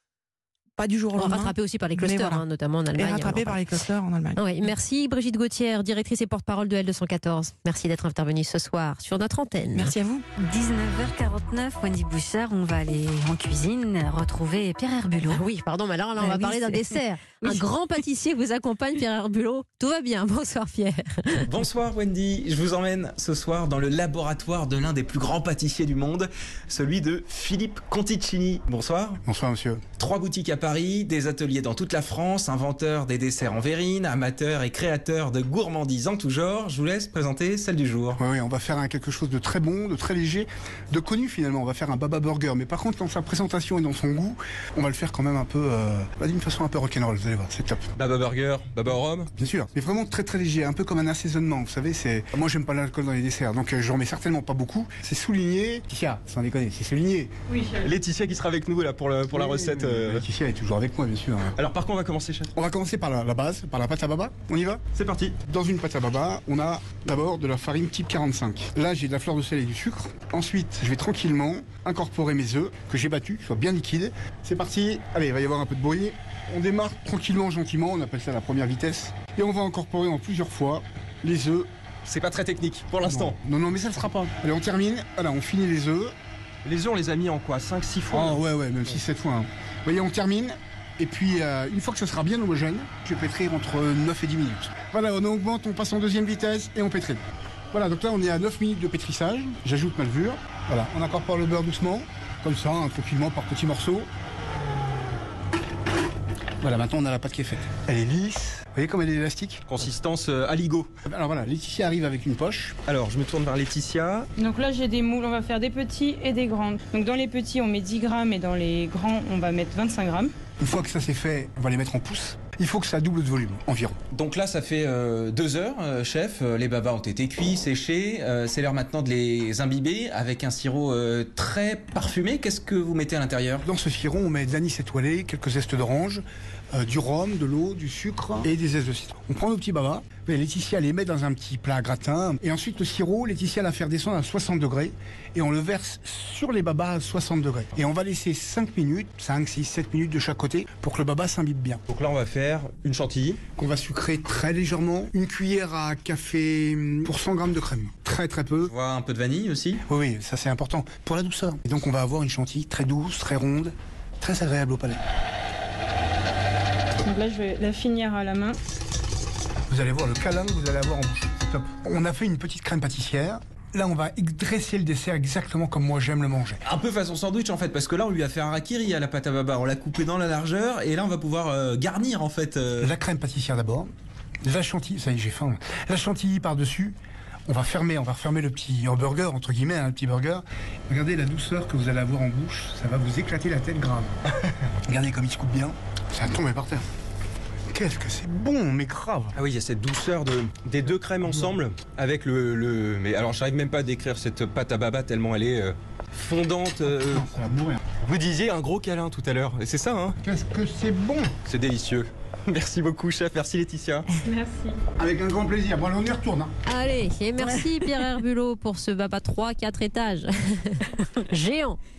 Pas du jour au lendemain. Rattrapé aussi par les Mais clusters, voilà. hein, notamment en Et Allemagne. rattrapé on en par parle. les clusters en Allemagne. Ah ouais, merci Brigitte Gauthier, directrice et porte-parole de L214. Merci d'être intervenue ce soir sur notre antenne. Merci à vous. 19h49, Wendy Bouchard, on va aller en cuisine retrouver Pierre Herbulot. Ah Oui, pardon, mais alors là, on Ah va oui, parler d'un c'est- dessert. Un Oui. grand pâtissier vous accompagne, Pierre Herbulot. Tout va bien. Bonsoir Pierre. Bonsoir Wendy, je vous emmène ce soir dans le laboratoire de l'un des plus grands pâtissiers du monde, celui de Philippe Conticini. Bonsoir. Bonsoir monsieur. Trois boutiques à Paris, des ateliers dans toute la France, inventeur des desserts en verrine, amateur et créateur de gourmandises en tout genre. Je vous laisse présenter celle du jour. Oui, on va faire un, quelque chose de très bon, de très léger, de connu finalement. On va faire un Baba Burger, mais par contre dans sa présentation et dans son goût, on va le faire quand même un peu, euh, bah, d'une façon un peu rock'n'roll. Vous allez voir, c'est top. Baba Burger, Baba au Rhum. Bien sûr, mais vraiment très très léger, un peu comme un assaisonnement. Vous savez, c'est moi j'aime pas l'alcool dans les desserts, donc euh, j'en mets certainement pas beaucoup. C'est souligné. Laetitia, sans déconner, c'est souligné. Laetitia qui sera avec nous là pour, le- pour la Oui, recette. oui, oui, euh. Laetitia est toujours avec moi, bien sûr. hein. Alors par contre on va commencer chef On va commencer par la, la base, par la pâte à baba. On y va C'est parti. Dans une pâte à baba, on a d'abord de la farine type 45. Là, j'ai de la fleur de sel et du sucre. Ensuite, je vais tranquillement incorporer mes œufs que j'ai battus, qu'ils soient bien liquides. C'est parti. Allez, il va y avoir un peu de bruit. On démarre tranquillement, gentiment. On appelle ça la première vitesse. Et on va incorporer en plusieurs fois les œufs. C'est pas très technique pour l'instant. Non, non, mais ça ne sera pas. Allez, on termine. Voilà, on finit les œufs. Les œufs on les a mis en quoi 5-6 Ah fois ouais, ouais, même si cette fois. hein. Vous voyez, on termine. Et puis, euh, une fois que ce sera bien homogène, je vais pétrir entre 9 et 10 minutes. Voilà, on augmente, on passe en deuxième vitesse et on pétrit. Voilà, donc là, on est à 9 minutes de pétrissage. J'ajoute ma levure. Voilà, on incorpore le beurre doucement, comme ça, hein, tranquillement, par petits morceaux. Voilà, maintenant, on a la pâte qui est faite. Elle est lisse. Vous voyez comme elle est élastique Consistance euh, aligo. Alors voilà, Laetitia arrive avec une poche. Alors je me tourne vers Laetitia. Donc là, j'ai des moules, on va faire des petits et des grands. Donc dans les petits, on met 10 grammes et dans les grands, on va mettre 25 grammes. Une fois que ça c'est fait, on va les mettre en pouce. Il faut que ça double de volume, environ. Donc là, ça fait euh, deux heures, euh, chef. Euh, Les babas ont été cuits, séchés. Euh, c'est l'heure maintenant de les imbiber avec un sirop euh, très parfumé. Qu'est-ce que vous mettez à l'intérieur Dans ce firon, on met de l'anis étoilé, quelques zestes d'orange, euh, du rhum, de l'eau, du sucre et des zestes de citron. On prend nos petits babas, et Laetitia les met dans un petit plat à gratin. Et ensuite, le sirop, Laetitia la faire descendre à 60 degrés et on le verse sur les babas à 60 degrés. Et on va laisser 5 minutes, 5, 6, 7 minutes de chaque côté pour que le baba s'imbibe bien. Donc là, on va faire une chantilly. Qu'on va sucrer très légèrement, une cuillère à café hum, pour 100 grammes de crème. Très très peu. Je vois un peu de vanille aussi. Oui, oui, ça c'est important pour la douceur. Et donc on va avoir une chantilly très douce, très ronde, très agréable au palais. Donc là, je vais la finir à la main. Vous allez voir le câlin que vous allez avoir en bouche. C'est top. On a fait une petite crème pâtissière. Là, on va ex- dresser le dessert exactement comme moi j'aime le manger. Un peu façon sandwich en fait, parce que là, on lui a fait un rakiri à la pâte à baba. On l'a coupé dans la largeur et là, on va pouvoir euh, garnir en fait. euh. La crème pâtissière d'abord. La chantilly, ça y est, j'ai faim. La chantilly par-dessus. On va fermer, on va refermer le petit hamburger, entre guillemets, hein, le petit burger. Regardez la douceur que vous allez avoir en bouche. Ça va vous éclater la tête grave. Regardez comme il se coupe bien. Ça a tombé par terre. Qu'est-ce que c'est bon, mais grave. Ah oui, il y a cette douceur de, des deux crèmes ensemble avec le. le- Mais alors, j'arrive même pas à décrire cette pâte à baba tellement elle est euh, fondante. euh. Ça va mourir. Vous disiez un gros câlin tout à l'heure, et c'est ça, hein Qu'est-ce que c'est bon C'est délicieux. Merci beaucoup, chef. Merci, Laetitia. Merci. Avec un grand plaisir. Bon, allez, on y retourne. hein. Allez, et merci Pierre Herbulot pour ce baba 3 4 étages. Géant.